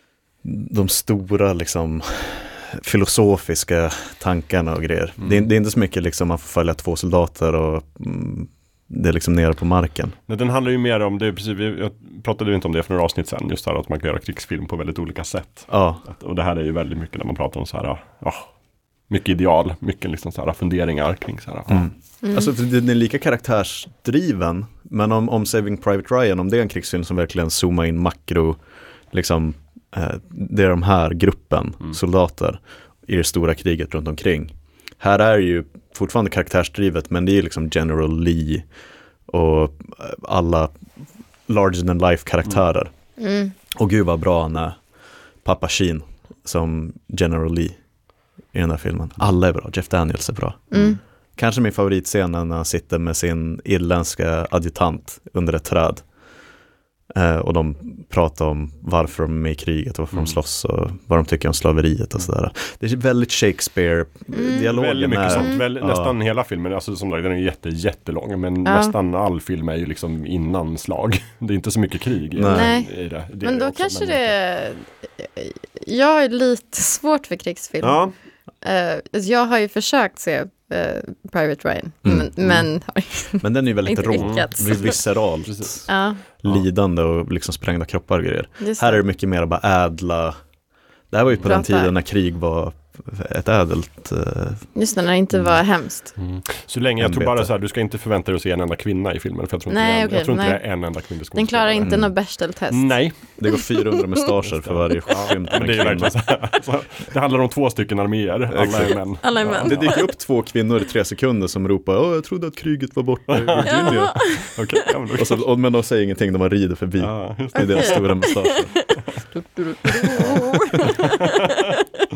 de stora liksom filosofiska tankarna och grejer. Det, är, det är inte så mycket liksom man får följa två soldater och mm, det är liksom nere på marken. Nej, den handlar ju mer om, det är precis, vi- jag pratade ju inte om det för några avsnitt sedan, just det här att man kan göra krigsfilm på väldigt olika sätt. Ja, Att, och det här är ju väldigt mycket när man pratar om så här, ja, mycket ideal, mycket liksom så här funderingar kring så här, ah, ja. alltså för den är lika karaktärsdriven, men om, om Saving Private Ryan, om det är en krigsfilm som verkligen zoomar in makro, liksom, eh, det är de här gruppen soldater i det stora kriget runt omkring. Här är det ju fortfarande karaktärsdrivet, men det är ju liksom General Lee och eh, alla larger than life karaktärer. Mm. Och gud vad bra han är, pappa Sheen som General Lee i den här filmen. Alla är bra, Jeff Daniels är bra. Mm, Kanske min favoritscen är när han sitter med sin irländska adjutant under ett träd. Eh, och de pratar om varför de är i kriget och varför Mm. de slåss och vad de tycker om slaveriet och sådär. Det är väldigt Shakespeare, dialogen Mm. Väldigt mycket är... sånt. Väl, Ja. Nästan hela filmen, alltså som sagt den är jätte, jättelång. Men Ja. nästan all film är ju liksom innan slag. Det är inte så mycket krig i, Nej. i det. det är Men då också, kanske men det eh, Jag är lite svårt för krigsfilm. Ja, Eh, jag har ju försökt se eh, Private Ryan, Mm, men, men Men den är ju väldigt Inte rå, lyckats. vis- visceralt, Precis. ja, lidande och liksom sprängda kroppar och grejer. just Här är det. det mycket mer bara ädla, det här var ju på den Pratar. tiden när krig var ett ädelt, eh, Just det, när det inte Mm. var hemskt. så länge, jag tror bara Ämbete. så här, du ska inte förvänta dig att se en enda kvinna i filmen. För jag tror inte, det, Nej, är en- jag okej, tror inte nej. det är en enda kvinnlig Den klarar skådespelare. inte Mm. något Bechdel-test. Nej, det går 400 mustascher för varje skymt men med det är ju kvinna. verkligen så här. Alltså, Det handlar om två stycken arméer, alla är män. Alla är män. Det dyker upp två kvinnor i tre sekunder som ropar Åh, jag trodde att kriget var borta i Virginia. Okej, ja, men då- och så, och, men de säger ingenting, de bara rider förbi. Ja, just Det är deras stora mustascher.